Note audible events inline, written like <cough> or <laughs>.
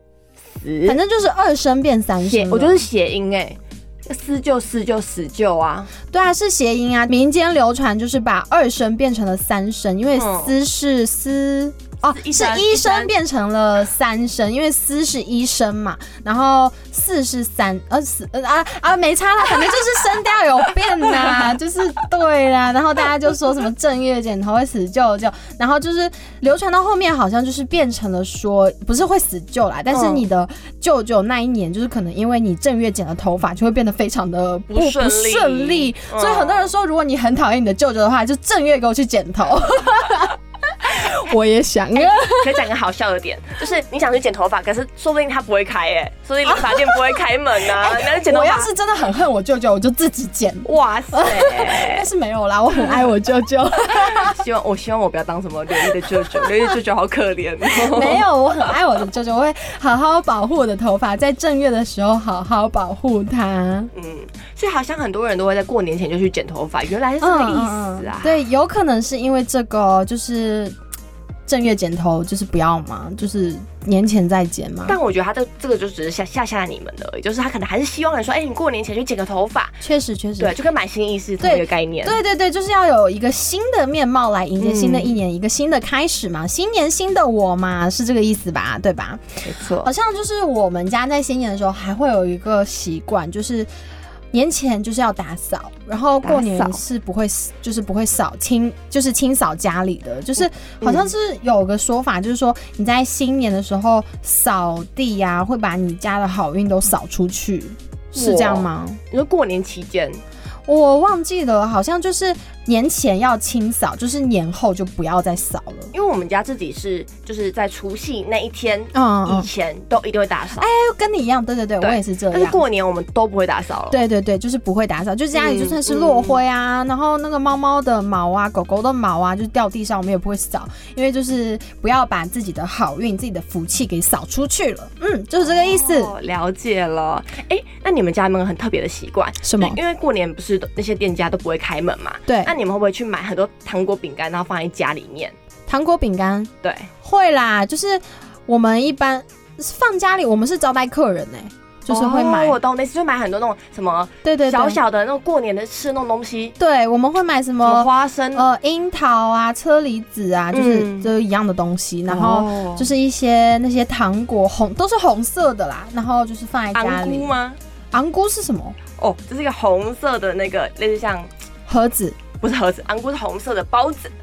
反正就是二声变三谐，声。我觉得是谐音哎、施救施救死救啊，对啊，是谐音啊。民间流传就是把二声变成了三声，因为嗯思是思。哦，一是声一一声声变成了三声，因为思是一声嘛，然后四是三，呃四呃啊啊没差啦，反正就是声调有变 <laughs> 呐、就是对啦。然后大家就说什么正月剪头会死舅舅，然后就是流传到后面好像就是变成了说不是会死舅啦，但是嗯你的舅舅那一年就是可能因为你正月剪了头发，就会变得非常的不不顺利顺利，嗯所以很多人说，如果你很讨厌你的舅舅的话，就正月给我去剪头。 <laughs> 我也想，哎 <laughs> 可以讲个好笑的点，就是你想去剪头发，可是说不定他不会开哎、说不定理发店不会开门 <laughs> 啊，那就剪头我发要。是真的很恨我舅舅，我就自己剪。哇塞！但是没有啦，我很爱我舅舅。 <laughs> 希望我希望我不要当什么刘毅的舅 <laughs> 舅，刘毅舅舅好可怜没哦。有，我很爱我的舅舅，我会好好保护我的头发，在正月的时候好好保护它。嗯，所以好像很多人都会在过年前就去剪头发，原来是这个意思啊。嗯对，有可能是因为这个哦，就是正月剪头，就是不要嘛，就是年前再剪嘛。但我觉得他这这个就只是吓吓吓你们的而已，就是他可能还是希望你说，哎、你过年前去剪个头发，确实，确实，嗯对，就跟买新衣是同一个概念。对对对，就是要有一个新的面貌来迎接新的嗯一年，一个新的开始嘛，新年新的我嘛，是这个意思吧？对吧？没错好。像就是我们家在新年的时候还会有一个习惯，就是。年前就是要打扫，然后过打年扫是不会，就是不会扫清，就是清扫家里的，就是嗯好像是有个说法，就是说你在新年的时候扫地呀、会把你家的好运都扫出去，是这样吗？你说过年期间，我忘记了，好像就是年前要清扫，就是年后就不要再扫了。因为我们家自己是就是在除夕那一天嗯嗯以前都一定会打扫，哎，跟你一样，对对对，对我也是这但是样。过年我们都不会打扫了。对对对，就是不会打扫，就家里嗯就算是落灰啊，然后那个猫猫的毛啊、狗狗的毛啊，就是掉地上，我们也不会扫，因为就是不要把自己的好运、自己的福气给扫出去了。嗯，就是这个意思。哦，了解了。哎、那你们家有没有很特别的习惯？什么就因为啊过年不是都那些店家都不会开门嘛？对那你们会不会去买很多糖果饼干，然后放在家里面？糖果、饼干对，会啦，就是我们一般放家里，我们是招待客人呢、欸就是会买，哦、我懂，那次就买很多那种什么对对对，小小的那种过年的吃的那种东西，对，我们会买什什么么花生，呃樱桃啊、车厘子啊，就是、嗯就是一样的东西，然后哦就是一些那些糖果红都是红色的啦，然后就是放在家昂里菇。啊吗？昂菇是什么？哦，这是一个红色的那个类似像盒子。不是盒子，昂菇是红色的包子。